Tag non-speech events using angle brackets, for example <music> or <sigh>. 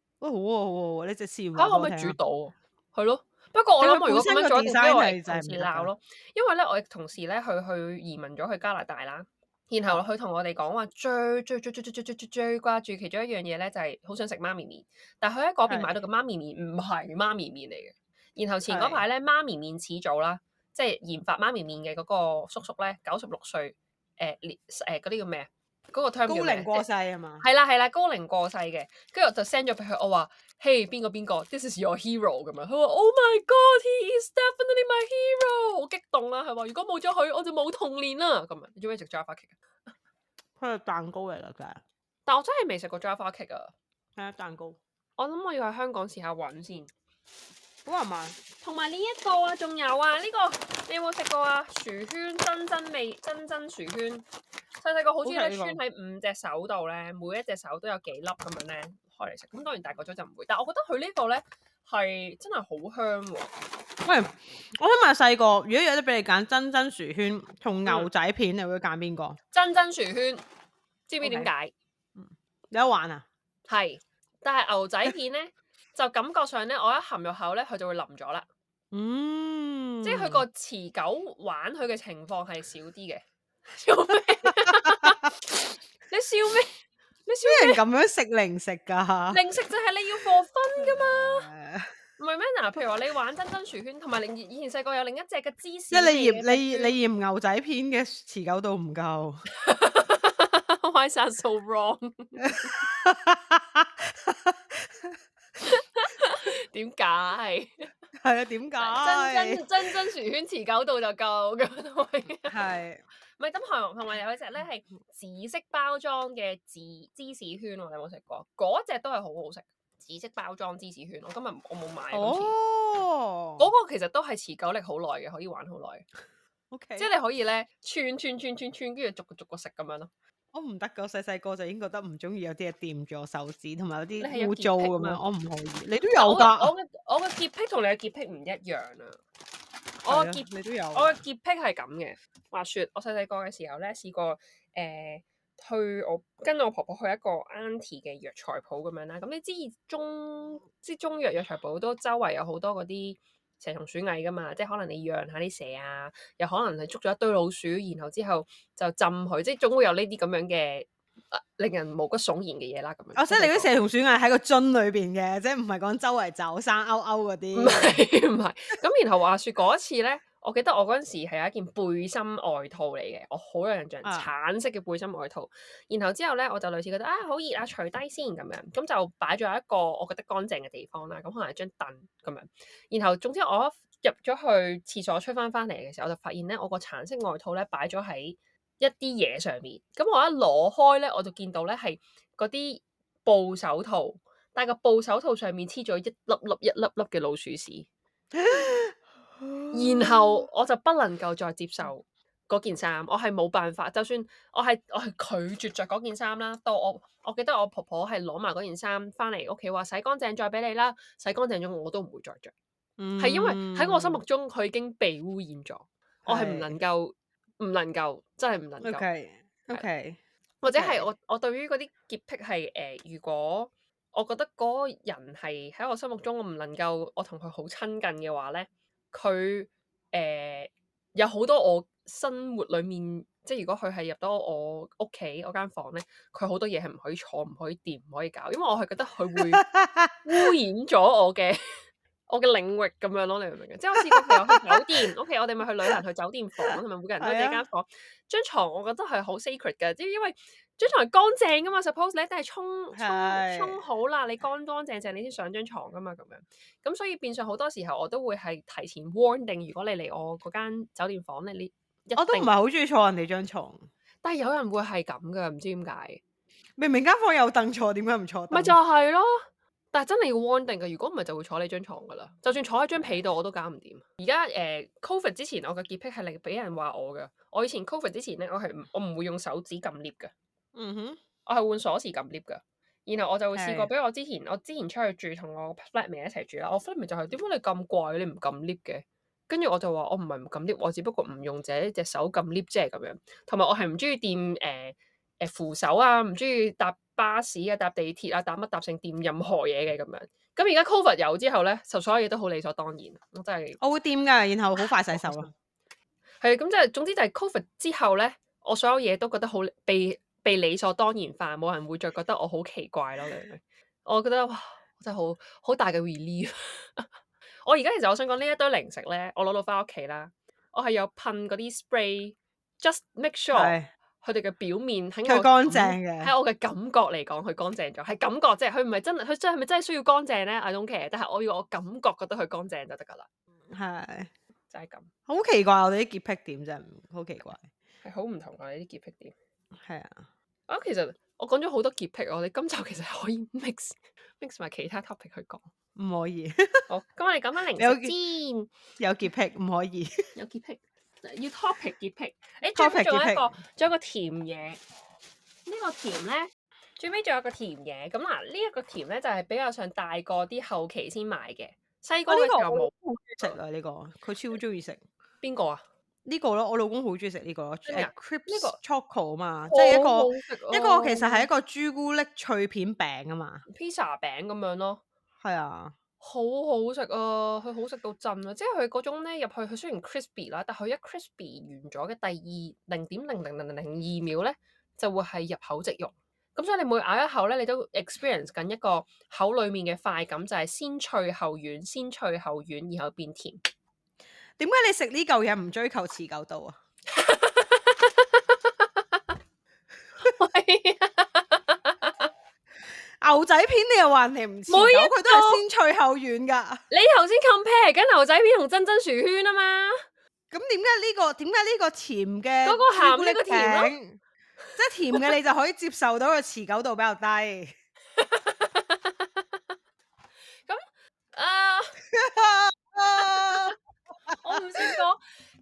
喂，好啊好啊好啊，你隻試睇完下話可俾唔我可聽以啊煮到喎？係咯，不過我但諗佢我如果本身咁樣個做，一定俾我 design 係就係唔得同事㗎鬧咯。因為咧，我同事咧，佢去移民咗去加拿大啦，然後佢同我哋講話最最最最最最最最最掛住其中一樣嘢咧，就係好想食媽咪麵。但佢喺嗰邊係買到嘅媽咪麵唔係媽咪麵嚟嘅。然後前嗰係排咧，媽咪麵始祖啦，即係研發媽咪麵嘅嗰個叔叔咧，九十六歲，誒列誒嗰啲叫咩啊？嗰、個 term 高叫咩啊齡過即係世啊嘛。係啦係啦，高齡過世嘅，跟住我就 send 咗俾佢，我話：，嘿，邊個邊個，this is your hero 咁樣。佢話：Oh my god，he is definitely my hero。好激動啦，佢話：如果冇咗佢，我就冇童年啦。咁樣，你做咩食 Java cake 啊？佢係蛋糕嚟㗎，佢係但我真係未食過 Java cake 啊！係啊蛋糕，我諗我要喺香港試下揾先。好啊難買。同埋呢一個啊，仲有啊，呢、個你有冇食過啊？薯圈真真味真真薯圈，細細個好中意好咧食呢穿喺五隻手度咧，每一隻手都有幾粒咁樣咧開嚟食。咁當然大個咗就唔會，但我覺得佢呢個咧係真係好香喎、喂，我想問細個，如果有得俾你揀真嗯真薯圈同牛仔片，你會揀邊個？真真薯圈，知唔知點解？你有玩啊？係，但係牛仔片咧就感覺上咧，我一含入口咧，佢就會淋咗啦，嗯，即係佢個持久玩佢嘅情況係少啲嘅。 <laughs> 笑咩？你笑 <laughs> 咩？啊你笑啲人咁樣食零食㗎。零食就係你要過分噶嘛？誒唔係咩？嗱，譬如話你玩真真薯圈，同埋你以前細個有另一隻嘅芝士即係你味嫌嘅你隻你嫌牛仔片嘅持久度唔夠， <laughs> 圈 <laughs> Why is that so wrong？點解？係啊？點 <laughs> 真解？真真真薯圈持久度就夠咁都係係唔係咁同同埋有一隻嗯咧係紫色包裝嘅紫芝士圈喎，你有冇食過？嗰隻都係好好食，紫色包裝芝士圈。我今日我冇買今次哦嗰、個其實都係持久力好耐嘅，可以玩好耐嘅。 ，OK，即係你可以咧串串串串串，跟住逐個逐個食咁樣咯。我唔得噶，我細細個就已經覺得唔中意有啲嘢掂住我手指，同埋有你係啲有污潔糟癖咁嘛樣，我唔可以。你都但有我嘅㗎，我嘅我嘅潔癖同你嘅潔癖唔一樣啊！我係嘅啊潔你都有。我嘅潔癖係咁嘅。話説我細細個嘅時候咧，試過誒、呃去我跟我婆婆去一個 auntie 嘅藥材鋪咁樣啦。咁你知中即係中藥藥材鋪都周圍有好多嗰啲蛇蟲鼠蟻噶嘛，即係可能你養下啲蛇啊，又可能係捉咗一堆老鼠，然後之後就浸佢，即係總會有呢啲咁樣嘅、啊令人毛骨悚然嘅嘢啦。咁樣哦，即係你嗰啲細細個蛇蟲鼠蟻喺個樽裏邊嘅，即係唔係講周圍走生勾勾嗰唔啲。係唔係，咁然後話説嗰一次咧，我記得我嗰陣時係有一件背心外套嚟嘅，我好有印象，啊橙色嘅背心外套。然後之後咧，我就類似覺得啊好熱啊，除低先咁樣，咁就擺咗一個我覺得乾淨嘅地方啦，咁可能係張凳咁樣。然後總之我一入咗去廁所出翻翻嚟嘅時候，我就發現咧我個橙色外套咧擺咗喺一啲嘢上面。咁我一攞開咧，我就見到咧係嗰啲布手套。但係個布手套上面黐咗一粒粒一粒粒嘅老鼠屎，然後我就不能夠再接受嗰件衫，我係冇辦法，就算我係我係拒絕着嗰件衫啦。到我我記得我婆婆係攞埋嗰件衫翻嚟屋企話洗乾淨再俾你啦，洗乾淨咗我都唔會再着，嗯係因為喺我心目中佢已經被污染咗，我係唔係能夠唔能夠真係唔能夠。 OK OK，或者係 Okay. 我我對於嗰啲潔癖係誒、呃如果我覺得嗰個人係喺我心目中我唔能夠我同佢好親近嘅話咧，佢誒、呃有好多我生活裡面，即係如果佢係入到我屋企我間房咧，佢好多嘢係唔可以坐、唔可以掂、唔可以搞，因為我係覺得 <laughs> 佢會污染咗我嘅我嘅領域咁樣咯，你明唔明啊？即係我試過譬如我去酒店 <laughs> ，OK，我哋咪去旅行去酒店房，同埋每個人都有自己係啊間房。張床我覺得係好 sacred 嘅，即係因為張床係乾淨噶嘛，suppose 你一定係沖沖係沖好啦，你乾乾淨淨你先上張床噶嘛，咁樣。咁所以變相好多時候我都會係提前 warn 定，如果你嚟我嗰間酒店房咧，你一我都唔定係好中意坐人哋張床。但係有人會係咁噶，唔知點解。明明間房有凳坐，點解唔坐凳？咪就係咯。但係真係要 warn 定嘅，如果唔係就會坐你張床噶啦。就算坐喺張被度我都搞唔掂。而家誒 covid 之前我嘅潔癖係嚟俾人話我嘅。我以前 covid 之前咧，我係唔我唔會用手指撳 lift 嘅，嗯哼，我係換鎖匙撳 lift 嘅。然後我就會試過係俾我之前我之前出去住同我 flatmate 一齊住啦，我 flatmate 就係點解你咁怪你唔撳 lift 嘅？跟住我就話我唔係唔撳 lift，我只不過唔用自己隻手撳 lift 啫咁樣。同埋我係唔中意掂誒誒扶手啊，唔中意搭巴士啊、搭地鐵啊、搭乜搭成掂任何嘢嘅咁樣。咁而家 covid 有之後咧，就所有嘢都好理所當然，我真係我會掂㗎，然後好快洗手 <laughs> 咯。係咁即係總之就係 covid 之後咧，我所有嘢都覺得好理被被理所當然化，冇人會再覺得我好奇怪咯。你明唔明？我覺得哇，我真係好好大嘅 relief。我而家其實我想講呢一堆零食咧，我攞到翻屋企啦，我係有噴嗰啲 spray，just make sure 係佢哋嘅表面喺佢乾我感淨嘅喺我嘅感覺嚟講，佢乾淨咗，係感覺啫，佢唔係真係，佢真係咪真係需要乾淨咧？I don't care，但係我要我感覺覺得佢乾淨就得㗎啦，係就係咁，好奇怪，我哋啲潔癖點真係好奇怪。係好唔同啊！呢啲潔癖點。係啊，啊，其實我講咗好多潔癖，我哋今集其實可以 <laughs> mix mix 埋其他 topic 去講。唔可以 <laughs> 好，咁我哋講翻零你有食先，有潔癖，唔可 <laughs> 以。有潔癖，要 topic 潔癖。誒，最尾 Topic 仲有潔一癖個，仲有一個甜嘢。呢個甜咧，最尾仲有一個甜嘢。咁嗱，呢一個甜咧就係比較上大個啲後哦期先買嘅，細個我呢嘅個時候我冇。好中意食啊！呢個佢超中意食，邊個啊？呢個咯，我老公好中意食呢個咯，真㗎誒 Crips 個 Choco 啊嘛，即係一好好個食一個啊其實係一個朱古力脆片餅啊嘛， pizza 餅咁樣咯。係啊，好好食啊！佢好食到震啊！即係佢嗰種咧入去，佢雖然 crispy 啦，但佢一 crispy 完咗嘅第二零點零零零零二秒咧，就會係入口即溶。咁所以你每咬一口咧，你都 experience 緊一個口裡面嘅快感，就係、先脆後軟，先脆後軟，然後變甜。 <laughs> 點解你食呢嚿嘢唔追求持久度啊？係啊牛仔片你又話人哋唔持久，每一佢都係先脆後軟㗎。你頭先 compare 緊牛仔片同真真薯圈啊嘛，咁點解呢個點解呢個甜嘅嗰個鹹朱古力呢個甜咯餅，即係甜嘅你就可以接受到佢持久度比 <laughs> 較低。啊、啊我唔識講